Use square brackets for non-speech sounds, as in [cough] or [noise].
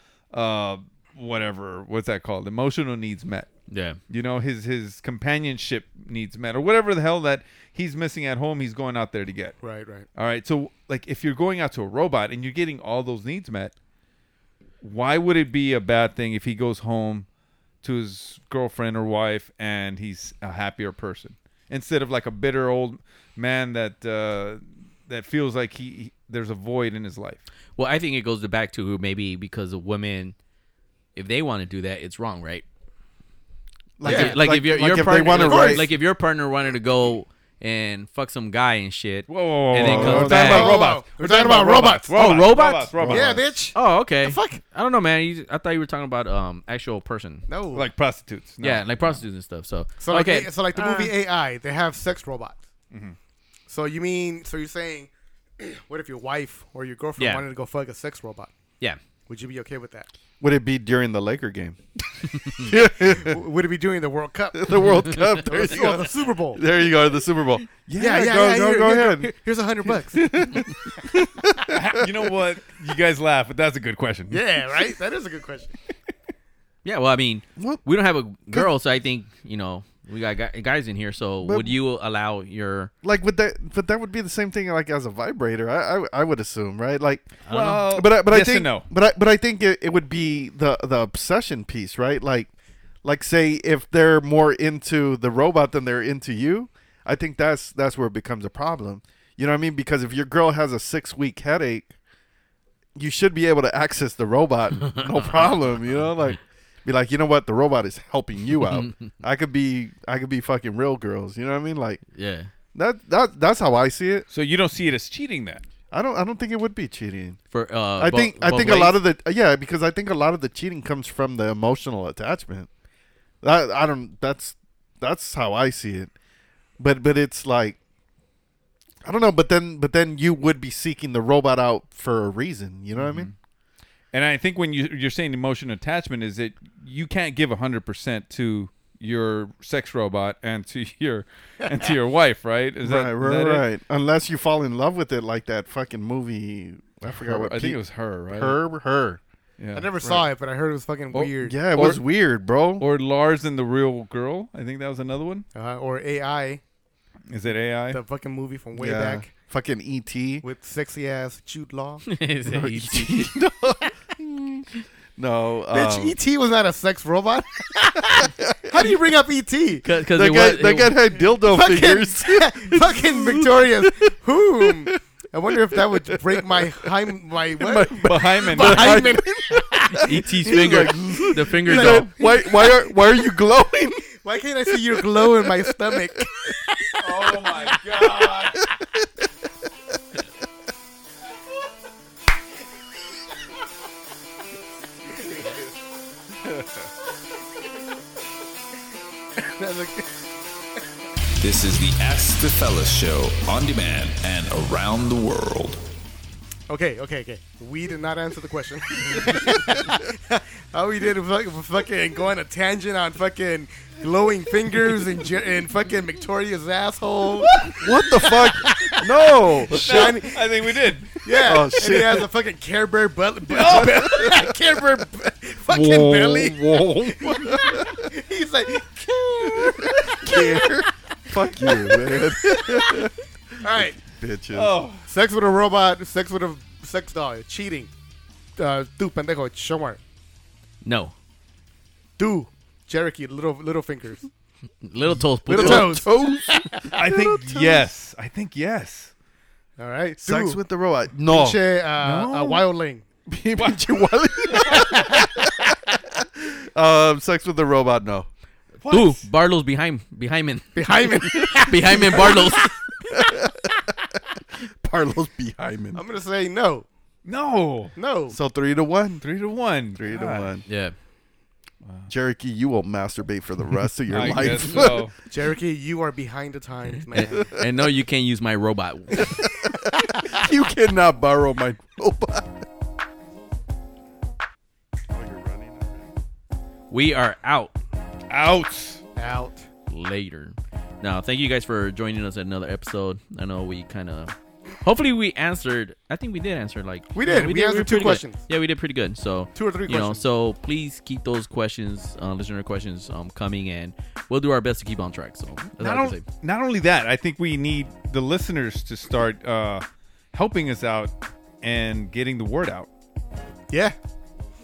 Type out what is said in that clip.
uh, whatever, what's that called? Emotional needs met. yeah. You know, his his companionship needs met, or whatever the hell that he's missing at home, he's going out there to get. Right, right. All right. So, like, if you're going out to a robot and you're getting all those needs met, why would it be a bad thing if he goes home to his girlfriend or wife and he's a happier person instead of like a bitter old man that uh, that feels like he, he there's a void in his life? Well, I think it goes back to maybe because of women, if they want to do that, it's wrong, right? Like, Yeah. if, like, if your, like your if they partner, wanna like, write- like if your partner wanted to go and fuck some guy and shit. Whoa, whoa, whoa, And then whoa, comes whoa, we're back. talking about Whoa, whoa, robots. whoa. We're talking about robots. Oh, robots? robots, robots. Yeah, bitch. Oh, okay. fuck? I don't know, man. You, I thought you were talking about um actual person. No. like prostitutes. No. Yeah, like prostitutes and stuff. So, so like, okay. eh, Uh, A- so like the movie AI, they have sex robots. So you mean so you're saying, [clears throat] what if your wife or your girlfriend Yeah. wanted to go fuck a sex robot? yeah. Would you be okay with that? would it be during the [laughs] Laker game, W- Would it be doing the World [laughs] Cup or the World [laughs] Cup? There the, you go. Super Bowl? There you go, the Super Bowl. Yeah, yeah, go, yeah, go, here- go here- ahead. here- here's a hundred [laughs] bucks. you know what? You guys laugh, but that's a good question. yeah, right. That is a good question. Yeah, well, I mean, What? we don't have a girl, so I think you know we got gu- guys in here. So But- would you allow your? Like, would that? But that would be the same thing, like as a vibrator. I, I, I would assume, right? Like, Well, but I, but Oh, yes I and think, no. but I, but I think it, it would be the the obsession piece, right? Like, like say if they're more into the robot than they're into you, I think that's that's where it becomes a problem. You know what I mean? Because if your girl has a six week headache, you should be able to access [laughs] the robot, no problem. You know, like. Be like, you know what? The robot is [laughs] helping you out. I could be, I could be fucking real girls. You know what I mean? Like, Yeah. that that that's how I see it. So you don't see it as cheating then? I don't I don't think it would be cheating. For uh, I think I think a lot of the yeah because I think a lot of the cheating comes from the emotional attachment. That I don't that's that's how I see it. But but it's like I don't know. But then but then you would be seeking the robot out for a reason. You know what I mean? And I think when you you're saying emotional attachment is that you can't give hundred percent to your sex robot and to your and to your wife, right? Mm-hmm. Is right is it? right right. Unless you fall in love with it like that fucking movie. I forgot what I think Pe- it was her, right? her her. Yeah. I never saw it, but I heard it was fucking Well, weird. Yeah, it Or- was weird, bro. Or Lars and the Real Girl. I think that was another one. Uh, or AI, Is it AI? the fucking movie from way Yeah. Um, back Fucking E E.T. with sexy ass Jude [laughs] Law. E [laughs] [laughs] the No, um, Bitch, ET was not a sex [laughs] robot. How do you bring up E ET? because They it got was they it, got had dildo Fucking, figures. [laughs] fucking [laughs] Victoria's whom? I wonder if that would break my hym- [laughs] my what? [laughs] Behind and hymen. [laughs] ET's E finger, [laughs] the finger So dome. why why are why are you glowing? Why can't I see your glow in my [laughs] stomach? Oh my god. That look- This is the Ask the Fellas show on demand and around the world. okay, okay, okay. We did not answer the question. [laughs] All we did was fuck- was fucking go on a tangent on fucking glowing fingers and, ge- and fucking Victoria's asshole. What the fuck? [laughs] No. Shiny, I think we did. Yeah. Oh, And shit. he has a fucking Care Bear butt. Care Bear bu- fucking belly. [laughs] He's like, "Care." Fuck you, man. all right. [laughs] Bitches. Oh. Sex with a robot, sex with a sex doll, cheating. Uh, tu pendejo, Shomar. No, Tu, Cherokee, little little fingers, little toes, little puto. toes. toes. [laughs] I think [laughs] yes. I think yes. All right. Tu, Sex with the robot. No. che, uh, No. a wildling. Pinche Wally. [laughs] um, sex with the robot. No. Ooh, Barlow's behind, behind him, [laughs] Behind me. [laughs] behind him, [laughs] Barlow's. Parlo's behind me. I'm gonna say no, No. no. So three to one. Three to one. Three to God. one. Yeah, Cherokee, you will masturbate for the [laughs] rest of your I life. guess [laughs] so. Cherokee, you are behind the times, man. and, and no, you can't use my robot. you cannot borrow my robot. We are out. Out. Out. later. Now, thank you guys for joining us at another episode. I know we kind of, hopefully, we answered. I think we did answer like We did. We answered two were pretty good. questions. Yeah, we did pretty good. So Two or three You know, questions. so please keep those questions, uh, listener questions, um, coming, and we'll do our best to keep on track. So that's all I not, can on- say. not only that, I think we need the listeners to start uh, helping us out and getting the word out. Yeah.